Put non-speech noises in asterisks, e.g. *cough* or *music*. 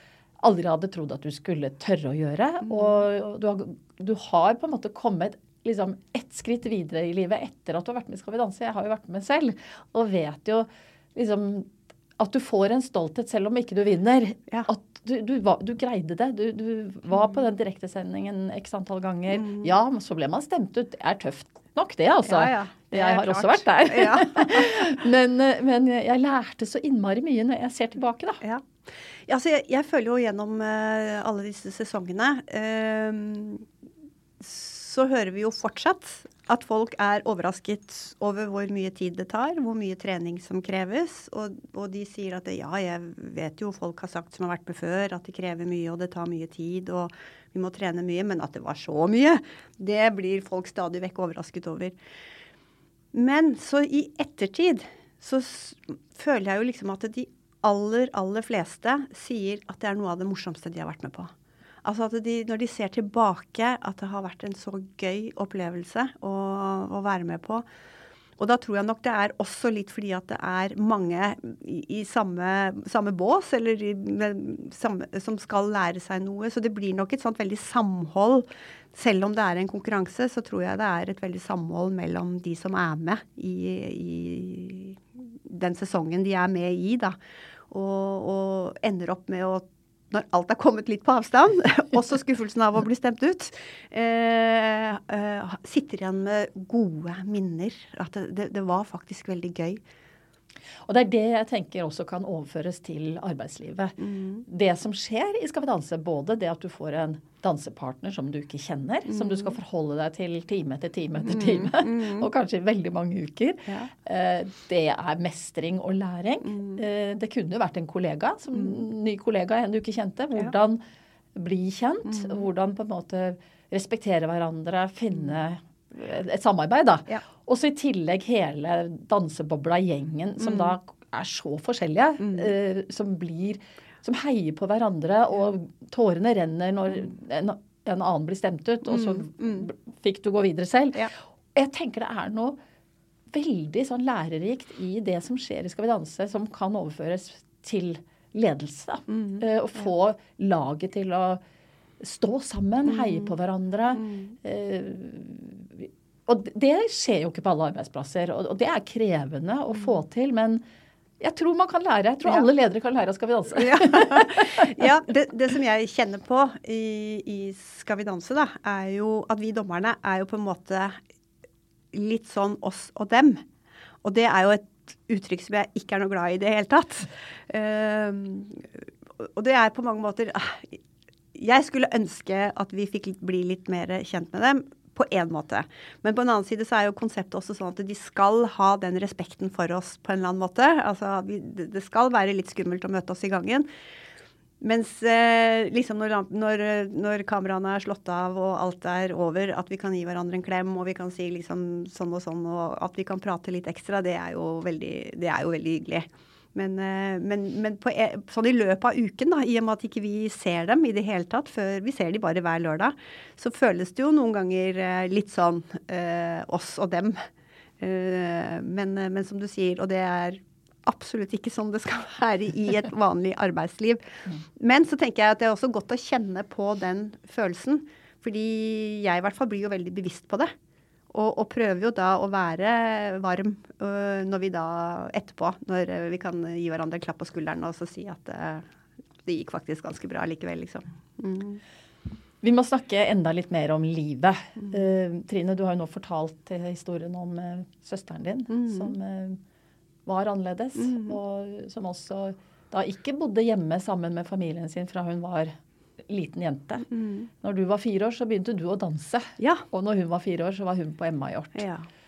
aldri hadde trodd at du skulle tørre å gjøre. Og du har, du har på en måte kommet liksom ett skritt videre i livet etter at du har vært med i Skal vi danse. Jeg har jo vært med selv og vet jo liksom at du får en stolthet selv om ikke du vinner. Ja. At du, du, du greide det. Du, du var på den direktesendingen x antall ganger. Mm. Ja, men så ble man stemt ut. Det er tøft nok, det, altså. Ja, ja. Det Jeg har har også vært der. *laughs* Men, eh, men jeg lærte så innmari mye når jeg ser tilbake, da. Ja. Altså jeg, jeg føler jo gjennom uh, alle disse sesongene uh, så hører vi jo fortsatt at folk er overrasket over hvor mye tid det tar, hvor mye trening som kreves. Og, og de sier at det, ja, jeg vet jo folk har sagt som har vært med før, at det krever mye og det tar mye tid og vi må trene mye, men at det var så mye, det blir folk stadig vekk overrasket over. Men så i ettertid så føler jeg jo liksom at de aller, aller fleste sier at det er noe av det morsomste de har vært med på. Altså at de, Når de ser tilbake, at det har vært en så gøy opplevelse å, å være med på. Og da tror jeg nok det er også litt fordi at det er mange i, i samme, samme bås, eller i, samme, som skal lære seg noe. Så det blir nok et sånt veldig samhold. Selv om det er en konkurranse, så tror jeg det er et veldig samhold mellom de som er med i, i den sesongen de er med i, da. Og, og ender opp med å når alt er kommet litt på avstand, *laughs* også skuffelsen av å bli stemt ut, eh, eh, sitter igjen med gode minner. At det, det, det var faktisk veldig gøy. Og det er det jeg tenker også kan overføres til arbeidslivet. Det som skjer i Skal vi danse, både det at du får en dansepartner som du ikke kjenner, som du skal forholde deg til time etter time etter time, *laughs* og kanskje i veldig mange uker. Ja. Eh, Det er mestring og læring. Eh, Det kunne jo vært en kollega, som ny kollega, en du ikke kjente. Hvordan bli kjent, hvordan på en måte respektere hverandre, finne et samarbeid, da. Ja. Og så i tillegg hele dansebobla, gjengen, som da er så forskjellige, eh, som blir som heier på hverandre, og tårene renner når en, en annen blir stemt ut, og så fikk du gå videre selv. Ja. Jeg tenker det er noe veldig sånn lærerikt i det som skjer i Skal vi danse, som kan overføres til ledelse. Mm, uh, og få laget til å stå sammen, heie på hverandre. Eh, og det skjer jo ikke på alle arbeidsplasser, og det er krevende å få til. Men jeg tror man kan lære. Jeg tror Ja. alle ledere kan lære av Skal vi danse. Ja, *laughs* ja det, det som jeg kjenner på i, i Skal vi danse, da, er jo at vi dommerne er jo på en måte litt sånn oss og dem. Og det er jo et uttrykk som jeg ikke er noe glad i i det hele tatt. Um, og det er på mange måter ah, Jeg skulle ønske at vi fikk bli litt mer kjent med dem. På én måte. Men på en annen side så er jo konseptet også sånn at de skal ha den respekten for oss på en eller annen måte. Altså, vi, det skal være litt skummelt å møte oss i gangen. Mens eh, liksom når, når, når kameraene er slått av og alt er over, at vi kan gi hverandre en klem og vi kan si liksom sånn og sånn, og at vi kan prate litt ekstra, det er jo veldig, det er jo veldig hyggelig. Men, eh, men, men på, e- sånn i løpet av uken, da, i og med at ikke vi ser dem i det hele tatt, før vi ser de bare hver lørdag, så føles det jo noen ganger eh, litt sånn eh, oss og dem. Eh, men, eh, men som du sier, og det er absolutt ikke sånn det skal *laughs* være i et vanlig arbeidsliv. Men så tenker jeg at det er også godt å kjenne på den følelsen. Fordi jeg i hvert fall blir jo veldig bevisst på det. Og, og prøver jo da å være varm øh, når vi da etterpå, når vi kan gi hverandre en klapp på skulderen og så si at øh, det gikk faktisk ganske bra likevel, liksom. Mm. Vi må snakke enda litt mer om livet. Eh, Trine, du har jo nå fortalt historien om uh, søsteren din, som uh, var annerledes. Og som også da ikke bodde hjemme sammen med familien sin fra hun var liten jente. Når du var fire år, så begynte du å danse. Ja. Og når hun var fire år, så var hun på Emma-hjort. Ja.